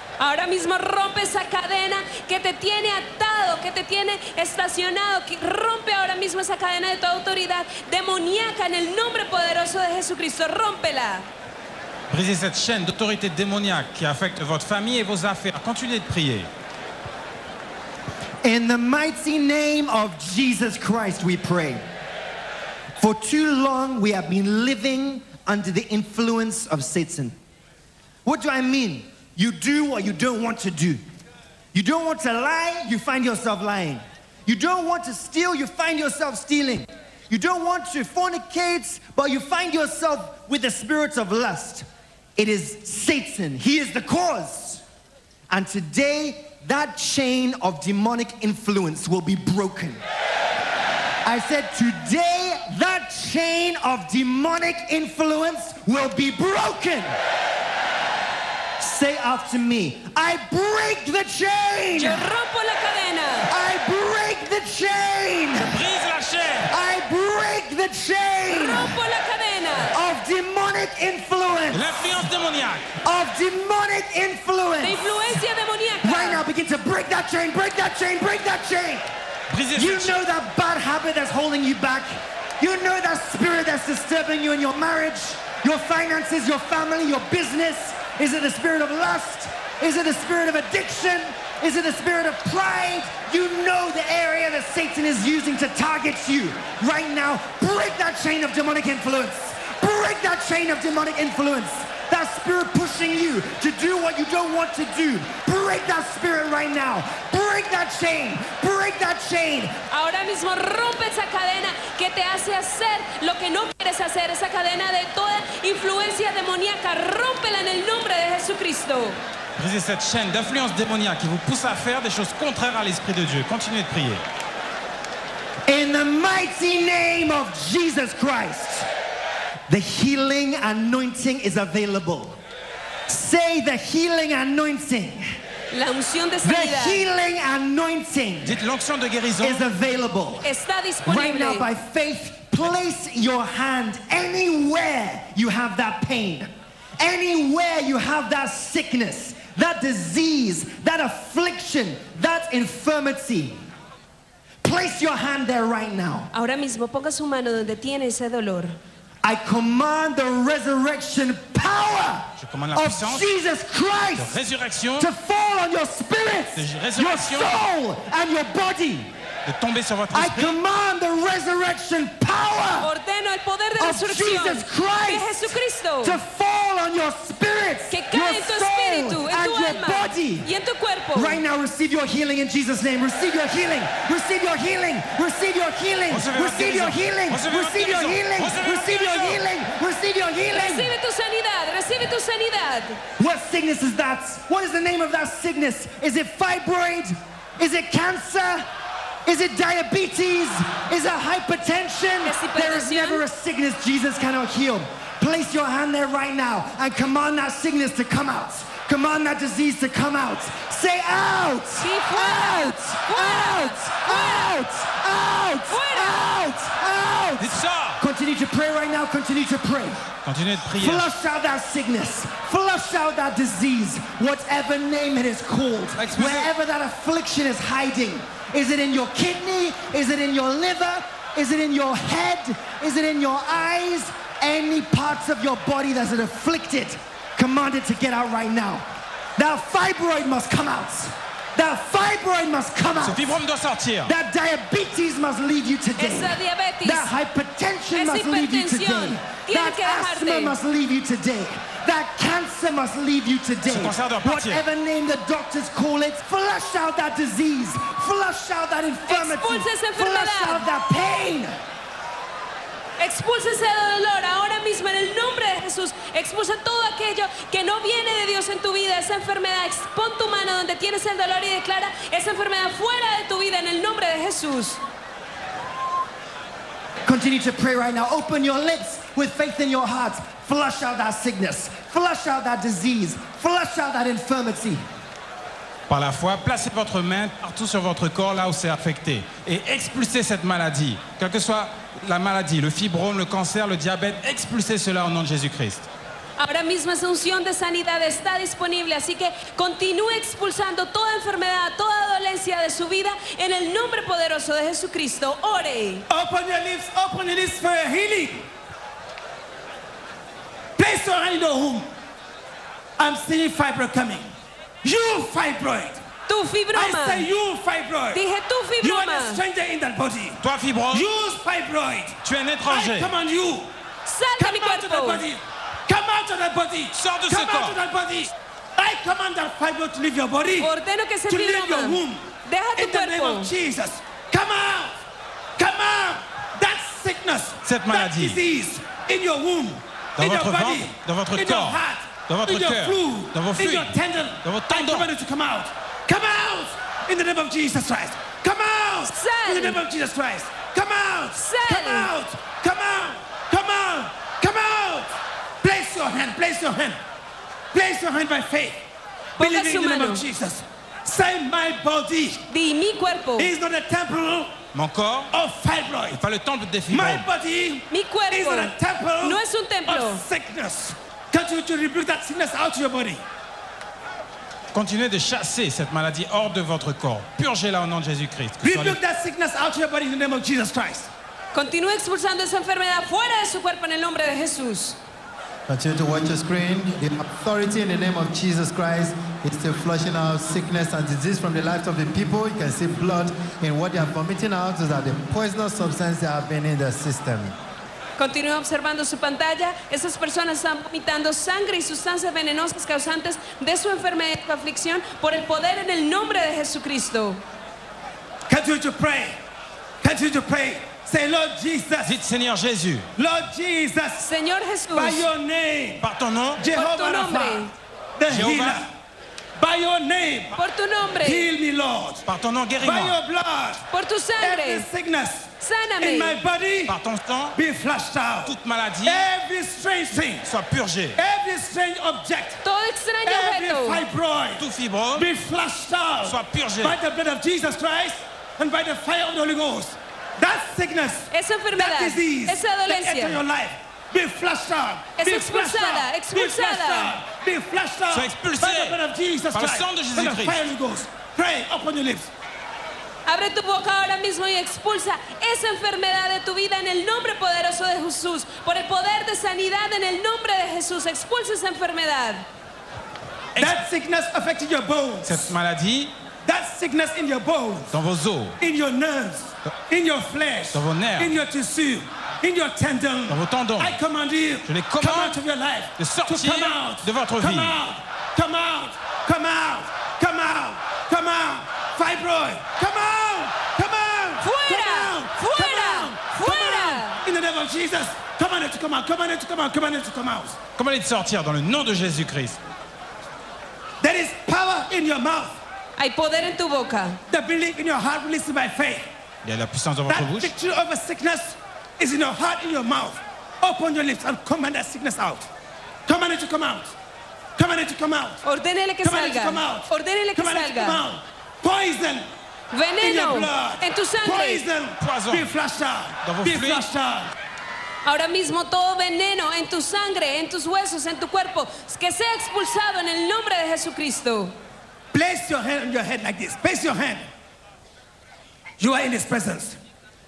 Ahora mismo rompe esa cadena que te tiene atado, que te tiene estacionado, que rompe ahora mismo esa cadena de toda autoridad demoníaca en el nombre poderoso de Jesucristo. Rómpela. Brisez cette chaîne d'autorité démoniaque qui affecte votre famille et vos affaires. Continuez de prier. In the mighty name of Jesus Christ, we pray. For too long, we have been living under the influence of Satan. What do I mean? You do what you don't want to do. You don't want to lie, you find yourself lying. You don't want to steal, you find yourself stealing. You don't want to fornicate, but you find yourself with the spirit of lust. It is Satan, he is the cause. And today, that chain of demonic influence will be broken. I said, today, that chain of demonic influence will be broken. Say after me, I break the Yo chain. rompo la cadena. I break the chain. Brise la chaîne I break the chain Rompo la cadena of demonic influence, L'influence démoniaque of demonic de influence. influencia demoníaca. Right now, begin to break that chain, break that chain, break that chain. Brisez You cette chaîne know that bad habit that's holding you back. You know that spirit that's disturbing you in your marriage, your finances, your family, your business. Is it the spirit of lust? Is it the spirit of addiction? Is it the spirit of pride? You know the area that Satan is using to target you. Right now, break that chain of demonic influence. Break that chain of demonic influence. That spirit pushing you to do what you don't want to do. Break that spirit right now. Break that chain. Break that chain. Ahora mismo rompe esa cadena que te hace hacer lo que no quieres hacer, esa cadena de toda influencia demoníaca. Rómpela en el nombre de Jesucristo. Brisez cette chaîne d'influence démoniaque qui vous pousse à faire des choses contraires à l'Esprit de Dieu. Continuez de prier. In the mighty name of Jesus Christ, the healing anointing is available. Say the healing anointing. La unción de The sanidad healing anointing Dites l'onction de guérison. is available. está Right disponible. now, by faith, place your hand anywhere you have that pain, anywhere you have that sickness, that disease, that affliction, that infirmity. Place your hand there right now. Ahora mismo ponga su mano donde tiene ese dolor. I command the resurrection power Je commande la of puissance Jesus de Christ résurrection, to fall on your spirit, De your résurrection. soul, and your body. de tomber sur votre I esprit. command the resurrection power Ordeno el poder de Of resurrección Jesus Christ. de Jesucristo to fall on your spirit, que your cae en tu soul, espíritu, en and tu your alma body. y en tu cuerpo. Right now, receive your healing in Jesus' name. Receive your healing. Receive your healing. Receive your healing. Recevez votre Receive your guérison. healing. Recevez votre Receive your guérison. healing. Recevez votre Receive your guérison. healing. Receive your healing. Recibe tu sanidad, recibe tu sanidad. What sickness is that? What is the name of that sickness? Is it fibroid? Is it cancer? Is it diabetes? Is it hypertension? Hipertensión. There is never a sickness Jesus cannot heal. Place your hand there right now and command that sickness to come out. Command that disease to come out. Say out! Sí, fuera. out! Fuera. Out! Out! Out! Fuera. Out! Out! Dites ça Continue to pray right now. Continue to pray. Continuez de prier. Flush out that sickness. Flush out that disease, whatever name it is called. Excuse me. Wherever that affliction is hiding. Is it in your kidney? Is it in your liver? Is it in your head? Is it in your eyes? Any parts of your body that's afflicted, command it to get out right now. That fibroid must come out. That fibroid must come Ce out. fibrome doit sortir. That diabetes must leave you today. Esa diabetes. That hypertension Esa must leave you hipertensión. today. Tiene That que dejarte. asthma must leave you today. That cancer must leave you today. Ce cancer doit partir. Whatever name the doctors call it, flush out that disease. Flush out that infirmity. Expulsa esa Flush enfermedad. out that pain. Expulsa ese dolor ahora mismo en el nombre de Jesús. Expulsa todo aquello que no viene de Dios en tu vida, esa enfermedad. Expon tu mano donde tienes el dolor y declara esa enfermedad fuera de tu vida en el nombre de Jesús. Continue to pray right now. Open your lips with faith in your heart. Flush out that sickness. Flush out that disease. Flush out that infirmity. Par la foi, placez votre main partout sur votre corps, là où c'est affecté, et expulsez cette maladie, quel que soit la maladie, le fibrome, le cancer, le diabète, expulsez cela au nom de Jésus-Christ. Ahora mismo esa unción de sanidad está disponible, así que continúe expulsando toda enfermedad, toda dolencia de su vida en el nombre poderoso de Jesucristo. Ore. Open your lips, open your lips for your healing. Place your hand in the womb. I'm seeing fibroid coming. You fibroid. Tu I fibroma. say you fibroid. Dije tu You are a fibroma. stranger in that body. Toi, fibrome, Use fibroid. tu es un I étranger. command you. Sal de Come mi out of that cuerpo. body. Come out of that body. Sors de ce Come out corps. of that body. I command that fibroid to leave your body. Ordeno que ese to leave your womb. fibroma. Deja In tu the name cuerpo. of Jesus. Come out. Come out. That sickness. Cette maladie. That disease in your womb. Dans in votre your body. ventre, dans votre in corps, your heart. dans votre in your cœur, fluid, dans vos In fluides, your tendon. dans vos I tendons. command it to come out. Come out. In the name of Jesus Christ. Come out. Sale. In the name of Jesus Christ. Come out. Sale. Come out. Come out. Come out. Come out. Place your hand. Place your hand. Place your hand by faith. Ponga Believing su in the name mano. of Jesus. Say my body Di mi cuerpo. is not a temple Mon corps of fibroid. n'est pas le temple des fibromes. My body Mi cuerpo is not a temple no es un templo. of sickness. Continue to rebuke that sickness out of your body. Continuez de chasser cette maladie hors de votre corps. Purgez-la au nom de Jésus-Christ. Que ce soit les- Rebuke that sickness out of your body in the name of Jesus Christ. Continúe expulsando esa enfermedad fuera de su cuerpo en el nombre de Jesús. Continue to watch your screen. The authority in the name of Jesus Christ is still flushing out sickness and disease from the lives of the people. You can see blood in what they are vomiting out is that the poisonous substance that have been in their system. Continúe observando su pantalla. Esas personas están vomitando sangre y sustancias venenosas causantes de su enfermedad y aflicción por el poder en el nombre de Jesucristo. Continue to pray. Continue to pray. Say, Lord Jesus, Dites Seigneur Jésus, Lord Jesus, Señor Jesús, by your name, par ton nom, Jehovah tu nombre. Rapha, the Jehovah. healer. By your name, por tu nombre, heal me, Lord. par ton nom, By guéris-moi. your blood, por tu every sangre, sickness in sáname. my body Par ton sang, be flushed out. toute maladie Every strange thing, soit purgée. every strange object, Todo extraño every objeto fibroid Tout fibrome be flushed out soit purgé. by the blood of Jesus Christ and by the fire of the Holy Ghost. That sickness, Esa enfermedad, that disease, esa that dolencia. enter your life, be flushed out. Es be flushed expulsada, out. Be flushed expulsada. out. Be flushed out. Sois expulsée by the blood of Jesus par le Christ sang de and the Jésus-Christ. fire of the Holy Ghost. Pray, open your lips. Abre tu boca ahora mismo y expulsa esa enfermedad de tu vida en el nombre poderoso de Jesús. Por el poder de sanidad en el nombre de Jesús, expulsa esa enfermedad. That sickness affecting your bones. Cette maladie That sickness in your bones, dans vos os, in your nerves, in your flesh, Dans vos nerfs. in your tissue, in your tendon. Dans vos tendons. I command you, Je les commande come out of your life, de sortir to come out, de votre come vie. out, come out, come out, come out, come out, fibroid, come out, come out, Fuera, come out, fuera, come out, come fuera. out. In the name of Jesus, command it to come out, command it to come out, command it to come out. comment les sortir dans le nom de Jésus-Christ There is power in your mouth. Hay poder en tu boca. The belief in your heart released by faith. Il y a de la puissance dans votre That bouche. victory over sickness is in your heart, in your mouth. Open your lips and command that sickness out. Command it to come out. Command it to come out. Ordénele que Command it to come salga. out. Ordénele que Command it to come out. salga. Poison in your Veneno blood. en tu sangre. Poison. Poison. Be flushed Dans out. vos Be fluides. flushed out. Ahora mismo todo veneno en tu sangre, en tus huesos, en tu cuerpo, que sea expulsado en el nombre de Jesucristo. Place your hand on your head like this. Place your hand. You are in His presence.